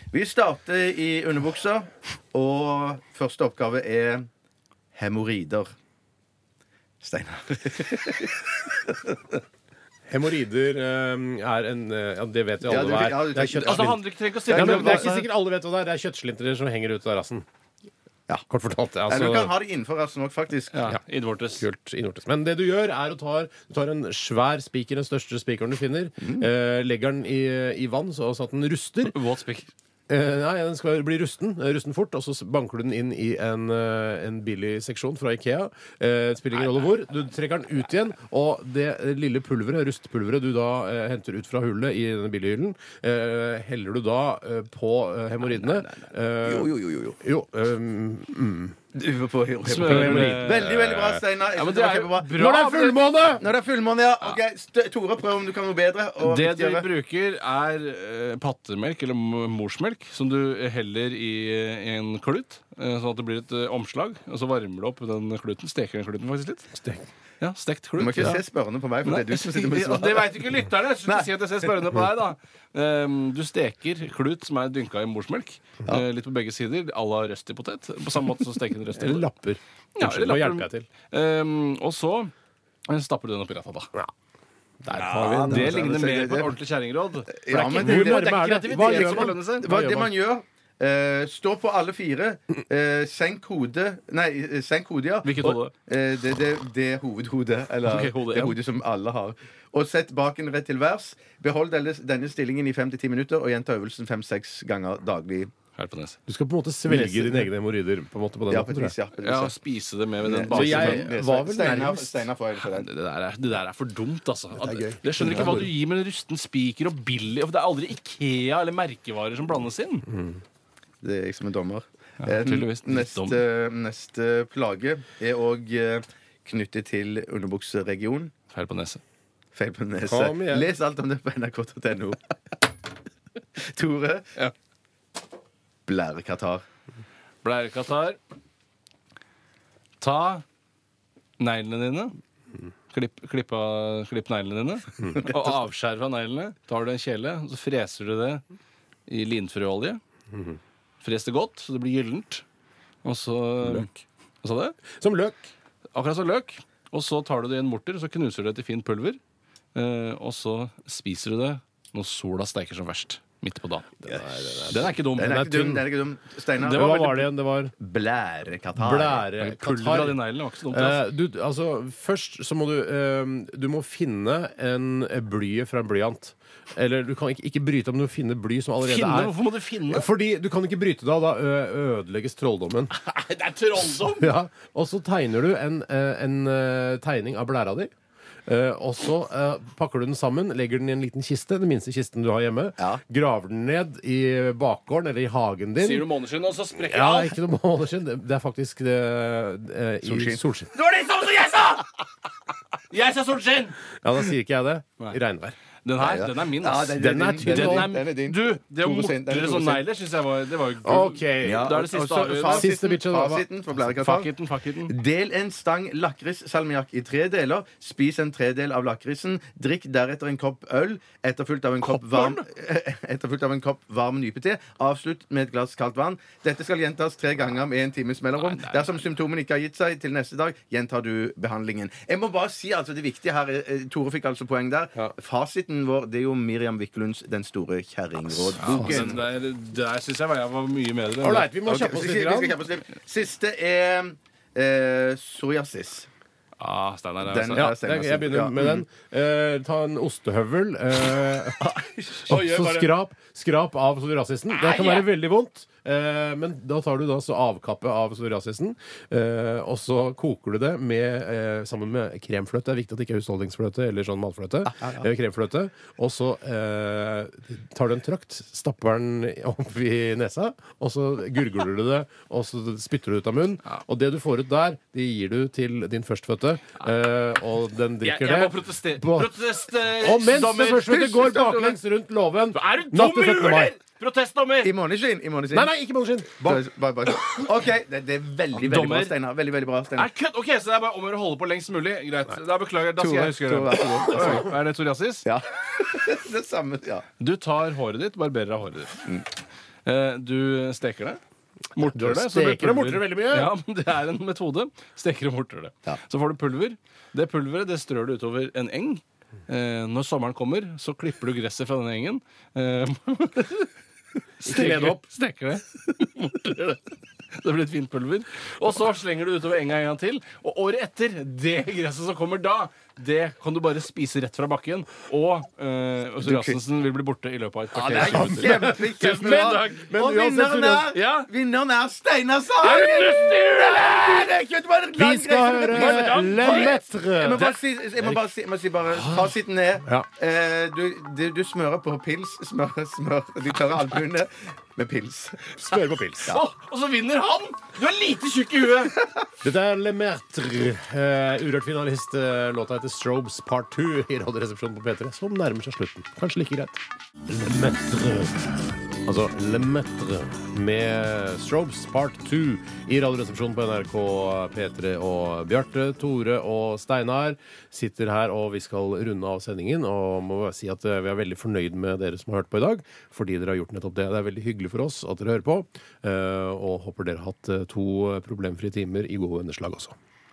Vi starter i underbuksa, og første oppgave er hemoroider. Steinar. Hemoroider eh, er en eh, Ja, det vet vi Ja, alle du- hva ja, er. Det er du- Altså, det kjøttslint. handler ikke trenger ikke å Ja, stille men det er ikke spørsmål. sikkert alle vet hva det er. Det er kjøttslintrer som henger ut av rassen. Ja. Kort fortalt. ja, Nei, Altså, du kan ha det innenfor rassen òg, faktisk. Ja, Innvortes. kult innvortes. Men det du gjør, er å tar, du tar en svær spiker, den største spikeren du finner, eh, legger den i, i vann så, så at den ruster. Våt spiker. Eh, nei, den skal bli rusten, eh, rusten fort, og så s- banker du den inn i en, eh, en billig seksjon fra Ikea. Eh, det spiller ingen rolle hvor. Du trekker den ut igjen, og det eh, lille pulveret, rustpulveret du da eh, henter ut fra hullet i denne billighyllen, eh, heller du da eh, på eh, hemoroidene. Eh, Jo, jo, jo, jo, jo. jo, ehm, mm. Du var på Smør med- Veldig, veldig bra, Steinar. Jeg Ja, men det synes det er var jo kjempebra. bra. Når det er fullmåne! Når det er fullmåne, ja. Ok, St- Tore, prøv om du kan noe bedre. og Det du viktigere. bruker, er eh, pattemelk eller m- morsmelk, som du heller i eh, en klut, eh, sånn at det blir et eh, omslag. Og så varmer du opp den kluten. Steker den kluten faktisk litt? Ja, stekt Du klut. må ikke ja. se spørrende på meg, for Nei, det er du som sitter med ja, Det svaret. veit ikke lytterne. Jeg skulle si at jeg ser spørrende på deg, da. Ehm, Du steker klut som er dynka i morsmelk, eh, litt på begge sider, à la røstig potet. På samme måte som steker en røstig Eller potet. lapper. Ja, Unnskyld, eller nå lapper. hjelper jeg til. Ehm, Og så eh, stapper du den oppi retta, da. Der har vi den. Det ligner det- mer på det- et ordentlig kjerringråd. For det Ja, er men ikke det- humor, det nærme er er det? kreativitet Hva gjør som man? belønner seg. Hva Hva gjør det man? man gjør eh, Stå på alle fire. eh, senk hodet Nei, eh, senk hodet, ja. Hvilket Og, hode? eh, det, det, det er hovedhodet. Eller Ok, hodet, det ja. hodet som alle har. Og sett baken rett til værs. Behold denne, denne stillingen i fem til ti minutter og gjenta øvelsen fem-seks ganger daglig. Her på neset. Du skal på en måte svelge dine egne hemoroider på en måte på den Ja, måten, på et tror vis, jeg. ja. på et vis, Ja, ja. spise det med ved den Så basen. jeg- Nei, Ned- var vel Steinar- nærmest- Steinar får en for den. Det der, er, det der er for dumt, altså. At, er gøy. jeg skjønner ikke hva du gir med en rusten spiker og billig for Det er aldri Ikea eller merkevarer som blandes inn. Det er jeg som er dommer. Eh, tydeligvis. neste, neste plage er òg knyttet til underbukseregion. Feil på neset. Feil på neset. Kom igjen. Les alt om det på nrk.no. Tore. Ja. Blærekatar. Blærekatar. Ta neglene dine. Klipp, klipp, av, klipp neglene dine. Og avskjær fra neglene. Tar du en kjele, så freser du det i linfrøolje. Fres det godt, så det blir gyllent. Og så Løk. Hva sa du? Som løk. Akkurat som løk. Og så tar du det i en morter, og så knuser du det til fint pulver. Eh, og så spiser du det når sola steiker som verst. Midt på dagen. Den er ikke dum. Den Den er er ikke dum. tynn. Den er ikke dum. Steinar. Det Hva var var det igjen? Det var Blærekatar. Pulver av blærekatarr. de neglene var ikke så dumt. altså. Eh, du, altså, først så må du eh, Du må finne en blyet fra en blyant. Eller du kan ikke, ikke bryte, men du må finne bly som allerede Finne? er Hvorfor må du finne? Fordi du kan ikke bryte det av. Da ø- ødelegges trolldommen. Nei, det er trolldom! Ja. Og så tegner du en, eh, en eh, tegning av blæra di. Eh, og så eh, pakker du den sammen, legger den i en liten kiste, den minste kisten du har hjemme. Ja. Graver den ned i bakgården eller i hagen din. Sier du måneskinn, og så sprekker ja, alt. ikke noe måneder siden. Det- Det er faktisk det, eh, i Solskinn. solskinn. liksom Det var det samme som jeg sa! Jeg sa solskinn! Ja, da sier ikke jeg det. Nei. I regnvær. Den her, den er min, ass. den- Den er tynn, Den og- er- Du, det å mortere sånn negler syns jeg var Det var jo OK. Ja, Da er det siste og så avgjørende. fasiten- Siste bitchen, hva- Fasiten for blærekatarr. Fuck it, fuck it. Del en stang lakrissalmiakk i tre deler. Spis en tredel av lakrisen. Drikk deretter en kopp øl, etterfulgt av en kopp varm, etterfulgt av en kopp varm nypete. Avslutt med et glass kaldt vann. Dette skal gjentas tre ganger med en times mellomrom. Nei, nei. Dersom symptomene ikke har gitt seg til neste dag, gjentar du behandlingen. Jeg må bare si altså det viktige her eh, Tore fikk altså poeng der. Fasiten vår det er jo Miriam Wiklunds Den store Den kjerringrådboken. der, der syns jeg var, jeg var mye bedre. All right, vi må Ok, kjappe vi oss skal- litt. vi skal Grann. kjappe oss litt. Siste er eh, psoriasis. Ah, Steinar er Den- altså- Ja, Jeg ser meg det- jeg selv. begynner med Ja, den. Eh, ta en ostehøvel. Eh, og gjør så bare- skrap, skrap av psoriasisen. Det kan være veldig vondt, eh, men da tar du da så avkappet av psoriasisen. Eh, og så koker du det med, eh, sammen med kremfløte. Det er viktig at det ikke er husholdningsfløte eller sånn matfløte. Eh, kremfløte. Og så eh, tar du en trakt, stapper den opp i nesa, og så gurgler du det, og så spytter du ut av munnen. Og det du får ut der, det gir du til din førstfødte, eh, og den Jeg, drikker det. jeg må protestere. På- Protestere, og mens dommer. det første går Hysj, baklengs rundt låven Er du natt dum til i 17. mai. hulen?! Protestdommer! I måneskinn. I måneskinn. Nei, nei, ikke bolleskinn. Bare, bare, bare. OK. Det, det er veldig, veldig bra, Dommer. Steinar. Veldig, veldig bra, Er Steinar. kødd! Ok, Så det er bare om å gjøre å holde på lengst mulig. Greit. Da beklager. Da skal jeg huske Tore, det. vær så god. Oi, Er det psoriasis? Ja. Det samme. Ja. Du tar håret ditt, barberer av håret ditt. Eh, Du steker det. Morter det. så det blir steker og pulver. morter det veldig mye. Ja, men Det er en metode. Steker og morter det. Så får du pulver. Det pulveret det strør du utover en eng. Eh, Når sommeren kommer, så klipper du gresset fra den engen. Eh, Kle det opp. Steker det. Morter det. Det blir et fint pulver. Og så slenger du det utover enga en gang til. Og året etter, det gresset som kommer da, det kan du bare spise rett fra bakken. Og eh, psoriasisen vil bli borte i løpet av et Det er kvarter. kjempe, kjempebra. takk. Men Og uansett, vinneren Tore- er, Ja. vinneren er Steinar Sagen! Vi skal høre Le Jeg må Lettre. bare si, jeg må bare si, jeg må si bare, fasiten er Ah. Ja. eh, du, du, du smører på pils. Smører, smører De tørre albuene med pils. Smør på pils. Å, og så vinner han! Du er lite tjukk i huet! Dette er Le Metre. Eh, urørt finalist. Eh, låta heter Strobes Part 2 i Radioresepsjonen på P3, som nærmer seg slutten. Kanskje like greit. Le Metre. Altså Le Metre med Strobes Part 2 i Radioresepsjonen på NRK P3. Og Bjarte, Tore og Steinar sitter her, og vi skal runde av sendingen. Og må bare si at eh, vi er veldig fornøyd med dere som har hørt på i dag, fordi dere har gjort nettopp det. Det er veldig hyggelig for oss at dere hører på, eh, og håper dere har hatt eh, to problemfrie timer i gode venners lag også.